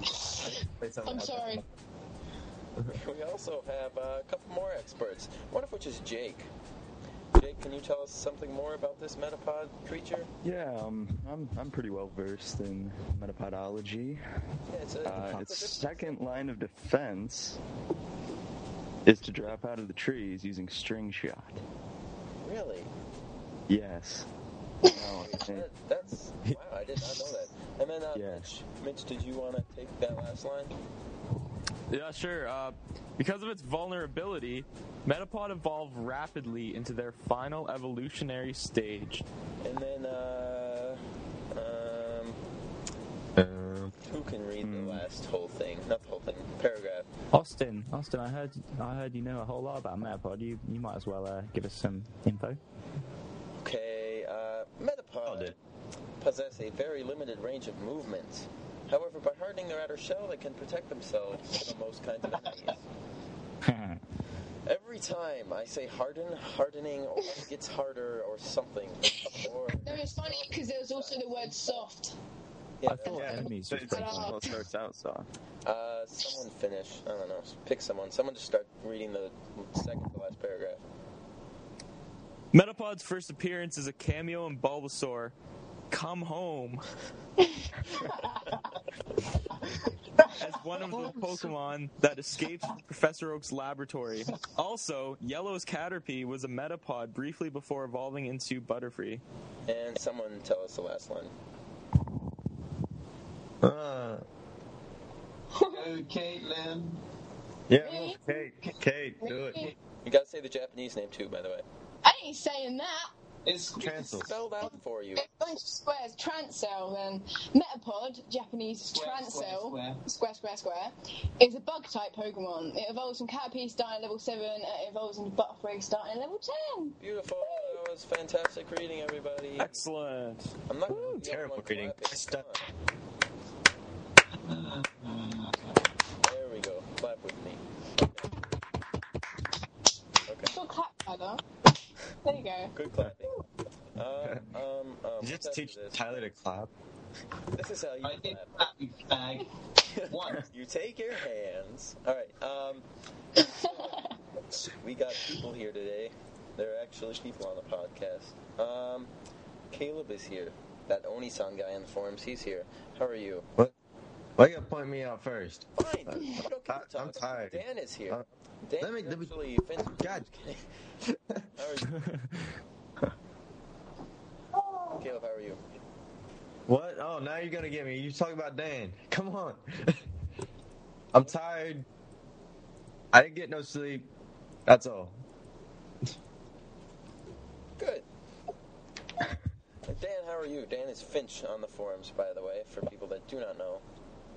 Play something I'm else. sorry. we also have uh, a couple more experts. One of which is Jake. Jake, can you tell us something more about this metapod creature? Yeah, um, I'm I'm pretty well versed in metapodology. Yeah, it's a, Uh, it's its a second line of defense is to drop out of the trees using string shot. different- really. Yes. Now, I think- That, that's wow! I did not know that. And then, uh, Yeah. Mitch, Mitch, did you want to take that last line? Yeah, sure. Uh, because of its vulnerability, Metapod evolve rapidly into their final evolutionary stage. And then, uh, um, Um, who can read the last whole thing? Not the whole thing. Paragraph. Austin, Austin, I heard I heard you know a whole lot about metapod. You you might as well uh, give us some info. Okay, uh, Oh, Metapod dude. possess a very limited range of movement. However, by hardening their outer shell, they can protect themselves from most kinds of enemies. Every time I say harden, hardening, or it gets harder, or something, or No, it's funny because there was also the word soft. yeah, I thought enemies was it's pretty Shut well, up. it starts out soft. Uh, someone finish. I don't know. Pick someone. Someone just start reading the second to last paragraph. Metapod's first appearance is a cameo in Bulbasaur. Come home. As one of the Pokemon that escaped Professor Oak's laboratory. Also, Yellow's Caterpie was a Metapod briefly before evolving into Butterfree. And someone tell us the last line. Uh, Okay, Lim. yeah, Really? Kate, Kate, do it. You gotta say the Japanese name too, by the way. I ain't saying that. It's Cancel. Spelled out for you. If bunch of squares transcell, then Metapod, Japanese is Square, transcell, square, square, square, square, is a bug type Pokemon. It evolves from Caterpie starting at level 7, and it evolves into Butterfree starting at level 10. Beautiful. That was fantastic reading, everybody. Excellent. I'm not gonna be the only Terrible one reading. clapping. Come Stuck. on. There we go. Clap with me. Okay. Still clap, Tyler. There you go. Good clapping. Um, um, um, let's Did you do just teach this. Tyler to clap? This is how you I did clap. that, you fag. What? You take your hands. All right. Um, so, we got people here today. There are actually people on the podcast. Um, Caleb is here. That Oni-san guy in the forums, he's here. How are you? What? Why you gotta point me out first? Fine. dude. You don't get to I- I'm talk. tired. Dan is here. Uh, Dan let me- is let me- actually Vince- God. How are you? Caleb, how are you? What? Oh, now you're gonna get me. You talk about Dan. Come on. I'm tired. I didn't get no sleep. That's all. Good. And Dan, how are you? Dan is Finch on the forums, by the way, for people that do not know.